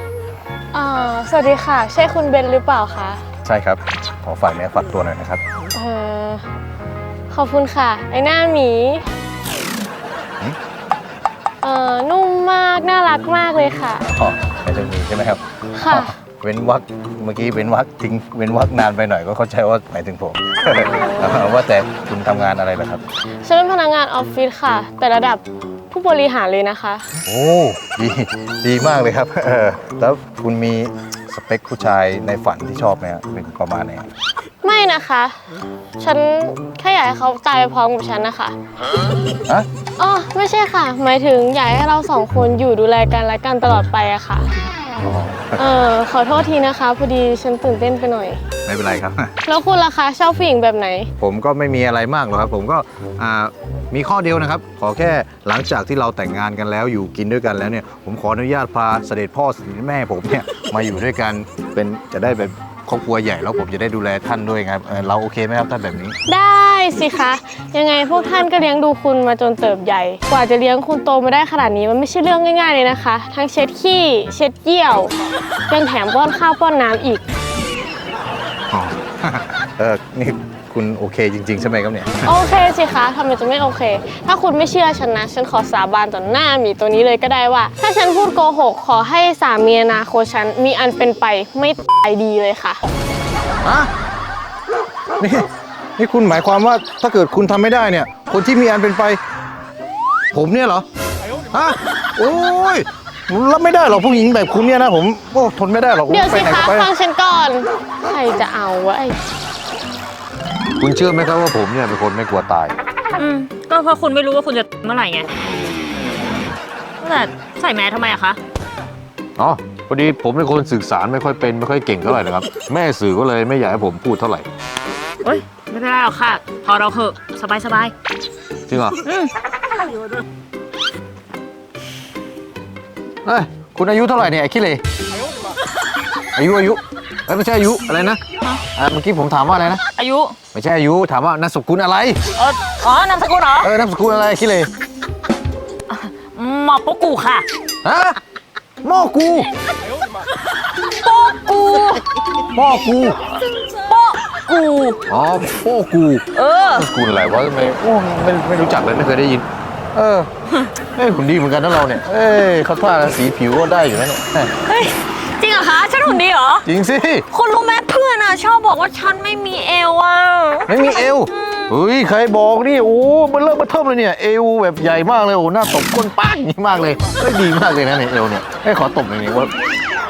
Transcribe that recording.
อ่าสวัสดีค่ะ ใช่คุณเบนหรือเปล่าคะ ใช่ครับ ขอฝากเนื้อฝากตัวหน่อยนะครับ เออ ขอบคุณค่ะ ไอ้หน้าหมีหืมเออนุ่มมาก น่ารักมากเลยค่ะ อ๋อไม่ได้มีใช่ไหมครับค่ะ อ๋อเว้นวักเมื่อกี้เว้นวักทิ้งเว้นวักนานไปหน่อยก็เข้าใจว่าหมายถึงผม ว่าแต่คุณทำงานอะไรล่ะครับ ฉันเป็นพนักงานออฟฟิศค่ะ แต่ระดับ ผู้บริหารเลยนะคะ โอ้ดีดีมากเลยครับเออแล้วคุณมีสเปคผู้ชายในฝันที่ชอบไหมครับเป็นประมาณไหนไม่นะคะ ฉันแค่อยากให้เขาตายไปพร้อมกับฉันนะคะฮะอ๋อไม่ใช่ค่ะ หมายถึงอยากให้เราสองคนอยู่ดูแลกันและกันตลอดไปอะค่ะอ๋อเออขอโทษทีนะคะพอดีฉันตื่นเต้นไปหน่อย ไม่เป็นไรครับ แล้วคุณล่ะคะชอบผู้หญิงแบบไหน ผมก็ไม่มีอะไรมากหรอกครับ ผมก็อ่า มีข้อเดียวนะครับ ขอแค่หลังจากที่เราแต่งงานกันแล้วอยู่กินด้วยกันแล้วเนี่ย ผมขออนุญาตพาเสด็จพ่อเสด็จแม่ผมเนี่ยมาอยู่ด้วยกันเป็นจะได้แบบครอบครัวใหญ่แล้วผมจะได้ดูแลท่านด้วยครับเอ่อเราโอเคไหมครับท่านแบบนี้ ได้สิคะ ยังไงพวกท่านก็เลี้ยงดูคุณมาจนเติบใหญ่ กว่าจะเลี้ยงคุณโตมาได้ขนาดนี้มันไม่ใช่เรื่องง่ายๆเลยนะคะ ทั้งเช็ดขี้ เช็ดเยี่ยวยังแถมป้อนข้าวป้อนน้ำอีกอ๋อเออนี่ คุณโอเคจริง ๆ ใช่ไหมครับเนี่ย โอเคสิคะทำไมจะไม่โอเค ถ้าคุณไม่เชื่อฉันนะ ฉันขอสาบานต่อหน้าหมีตัวนี้เลยก็ได้ว่า ถ้าฉันพูดโกหก ขอให้สามีอนาคตฉันมีอันเป็นไปไม่ตายดีเลยค่ะ ฮะนี่นี่คุณหมายความว่าถ้าเกิดคุณทำไม่ได้เนี่ย คนที่มีอันเป็นไป ผมเนี่ยเหรอฮะโอ้ยผมรับไม่ได้หรอกผู้หญิงแบบคุณเนี่ยนะผมโอ้ทนไม่ได้หรอกเดี๋ยวไปสิไหนคะก็ไป ฟังฉันก่อน ใครจะเอาวะไอ้ คุณเชื่อไหมครับว่าผมเนี่ยเป็นคนไม่กลัวตาย อืมก็เพราะคุณไม่รู้ว่าคุณจะเมื่อไหร่ไงแต่ใส่แมสทำไมอะคะอ๋อพอดีผมเป็นคนสื่อสารไม่ค่อยเป็นไม่ค่อยเก่งเท่าไหร่นะครับ แม่สื่อก็เลยไม่อยากให้ผมพูดเท่าไหร่เอ้ยไม่เป็นไรหรอกค่ะ พอเราเหอะสบายสบายจริงเหรออืมเอ้ยคุณอายุเท่าไหร่เนี่ยไอ้ขี้เหร่อายุอายุ เอ้ยไม่ใช่อายุอะไรนะอ่าเมื่อกี้ผมถามว่าอะไรนะ อายุ ไม่ใช่อายุถามว่านามสกุลอะไร เอออ๋อนามสกุลเหรอเออนามสกุลอะไรขี้เหร่หมอปกกูค่ะฮะหม้อกูปกกูหม้อกูปกกู อ๋อโป้กูเออ นามสกุลอะไรวะไม่โอ้ไม่ไม่รู้จักเลยไม่เคยได้ยิน เออเอ้ยคุณดีเหมือนกันนะเราเนี่ย เอ้ยเขาท่าสีผิวก็ได้อยู่นะเนี่ย เฮ้ย จริงเหรอคะ ฉันหุ่นดีเหรอ จริงสิ คุณรู้ไหมเพื่อนอะชอบบอกว่าฉันไม่มีเอวอะ ไม่มีเอวเฮ้ยใครบอกนี่โอ้มันเริ่มมาเทิมเลยเนี่ยเอวแบบใหญ่มากเลยโอ้หน้าตบก้นปังนี่มากเลยเฮ้ยดีมากเลยนะเนี่ยเอวเนี่ยให้ยขอตบหน่อยนี่ว่า